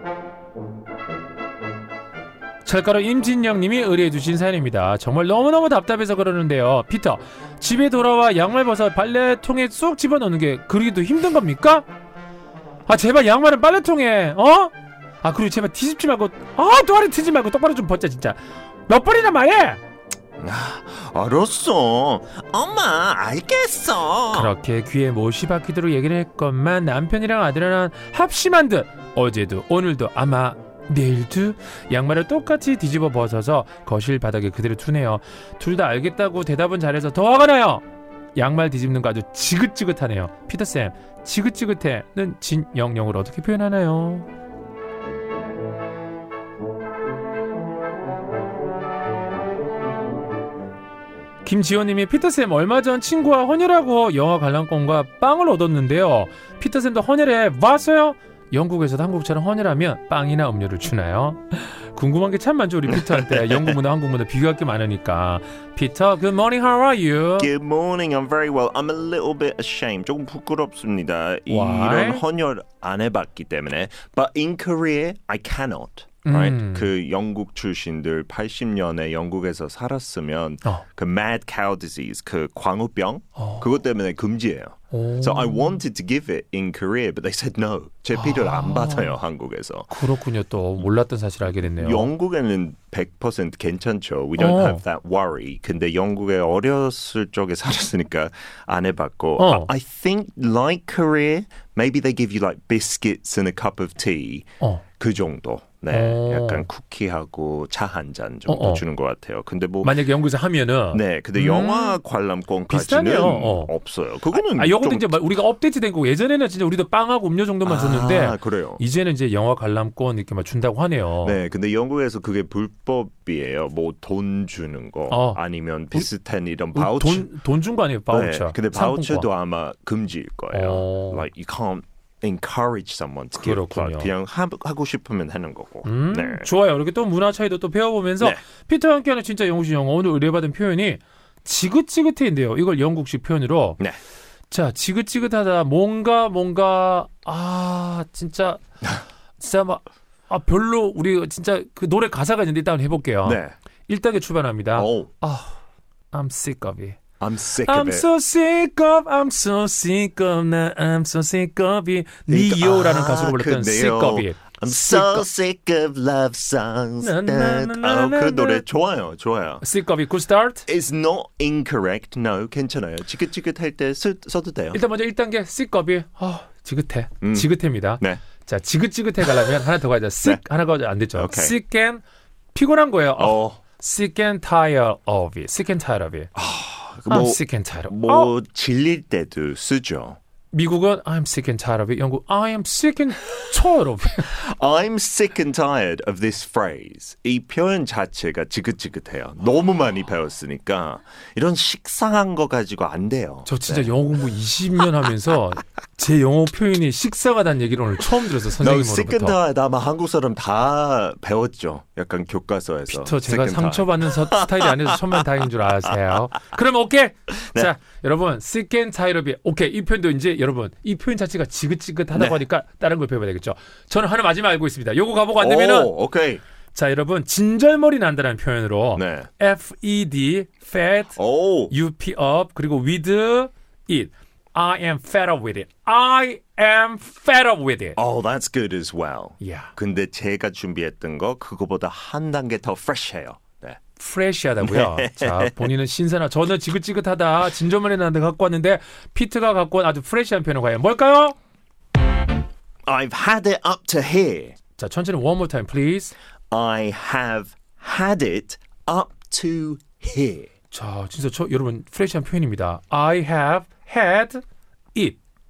철가루 임진영님이 의뢰해주신 사연입니다. 정말 너무너무 답답해서 그러는데요. 피터, 집에 돌아와 양말 벗어 빨래통에 쏙 집어넣는 게 그리도 힘든 겁니까? 아 제발 양말은 빨래통에 어? 아 그리고 제발 뒤집지 말고 아 도아리 트지 말고 똑바로 좀 벗자 진짜 몇 번이나 말해! 알았어. 엄마, 알겠어. 그렇게 귀에 못이 박히도록 얘기를 했건만 남편이랑 아들이랑 합심한 듯 어제도 오늘도 아마 내일도 양말을 똑같이 뒤집어 벗어서 거실 바닥에 그대로 두네요. 둘 다 알겠다고 대답은 잘해서 더 화가 나요. 양말 뒤집는 거 아주 지긋지긋하네요. 피터쌤, 지긋지긋해는 진영영을 어떻게 표현하나요? 김지호님이 피터쌤 얼마 전 친구와 헌혈하고 영화 관람권과 빵을 얻었는데요. 피터쌤도 헌혈해 봤어요? 영국에서도 한국처럼 헌혈하면 빵이나 음료를 주나요? 궁금한 게 참 많죠 우리 피터한테 영국 문화 한국 문화 비교할 게 많으니까 피터 Good morning how are you? Good morning. I'm very well. I'm a little bit ashamed. 조금 부끄럽습니다. Why? 이런 헌혈 안 해봤기 때문에. But in Korea, I cannot. Right? 음. 그 영국 출신들 80년에 영국에서 살았으면 어. 그 mad cow disease, 그 광우병 어. 그것 때문에 금지예요. 오. So I wanted to give it in Korea, but they said no. 제 필요를 안 받아요 한국에서. 그렇군요 또 몰랐던 사실 알게 됐네요. 영국에는 100% 괜찮죠. We don't 어. have that worry. 근데 영국에 어렸을 적에 살았으니까 안 해봤고. 어. I think like Korea, maybe they give you like biscuits and a cup of tea. 어. 그 정도. 네, 어. 약간 쿠키하고 차 한 잔 정도 어, 어. 주는 것 같아요. 근데 뭐 만약에 영국에서 하면은 네, 근데 음. 영화 관람권까지는 비슷하네요. 어. 없어요. 그거는 아 요것도 좀- 이제 막 우리가 업데이트된 거고 예전에는 진짜 우리도 빵하고 음료 정도만 줬는데 아, 그래요. 이제는 어. 이제 영화 관람권 이렇게 막 준다고 하네요. 네, 근데 영국에서 그게 불법이에요. 뭐 돈 주는 거 어. 아니면 비슷한 이런 돈 바우처. 돈 준 거 아니에요 바우처. 네, 근데 상품권. 바우처도 아마 금지일 거예요. 어. Like you can't encourage someone to give 그렇군요. blood. 그냥 하, 하고 싶으면 하는 거고. 음, 네. 좋아요. 이렇게 또 문화 차이도 또 배워보면서 네. 피터와 함께하는 진짜 영국식 영어 오늘 의뢰받은 표현이 지긋지긋해인데요. 이걸 영국식 표현으로 네. 자 지긋지긋하다 뭔가 뭔가 아 진짜 진짜 막 아, 별로 우리 진짜 그 노래 가사가 있는데 일단 해볼게요. 네. 일단계 출발합니다. Oh, 아, I'm sick of it. I'm sick I'm of it. so sick of, I'm so sick of, 나 I'm so sick of it. 그러니까- 니요라는 아, 가수로 불렀던 그네요. sick of it. I'm sick so of- sick of love songs. 나, 나, 나, 나, 아, 나, 그 나. 노래 좋아요, 좋아요. Sick of it. Good start. It's not incorrect. No, 괜찮아요. 지긋지긋할 때 쓰, 써도 돼요. 일단 먼저 1단계 sick of it. 아, 지긋해. 음. 지긋해입니다. 네. 자, 지긋지긋해 가려면 하나 더 가자. sick 하나가 안 됐죠. 오케이. sick and 피곤한 거예요. 어. 어, sick and tired of it. sick and tired of it. 뭐, I'm 아, sick 어. and tired. of 뭐 질릴 때도 쓰죠. 미국은 I'm sick and tired of it. 영국 I am sick and tired of it. I'm sick and tired of this phrase. 이 표현 자체가 지긋지긋해요. 너무 많이 배웠으니까 이런 식상한 거 가지고 안 돼요. 저 진짜 영어 공부 20년 하면서 제 영어 표현이 식상하다는 얘기를 오늘 처음 들어서 No, sick and 선생님으로부터. tired 아마 한국 사람 다 배웠죠. 약간 교과서에서. 저 제가 sick and tired. 상처받는 서- 스타일이 아니라서 천만 다행인 줄 아세요. 그럼 오케이. 네. 자, 여러분 sick and tired of it. 오케이. 이 표현도 이제 여러분 이 표현 자체가 지긋지긋하다고 네. 하니까 다른 걸 배워야 되겠죠. 저는 하나 마지막 알고 있습니다. 요거 가보고 안 되면은 오, 오케이. 자, 여러분 진절머리 난다는 표현으로 네. F E D fat 오. you p up 그리고 with it. I am fed up with it. I am fed up with it. Oh, that's good as well. Yeah. 근데 제가 준비했던 거 그거보다 한 단계 더 fresh해요. 네. 프레시하다고요. 자, 본인은 신선한 저는 지긋지긋하다. 진저머리 나는데 갖고 왔는데 피트가 갖고 온 아주 프레시한 표현은 과연 뭘까요? I've had it up to here. 자, 천천히 one more time please. I have had it up to here. 자, 진짜 저 여러분 프레시한 표현입니다. I have had it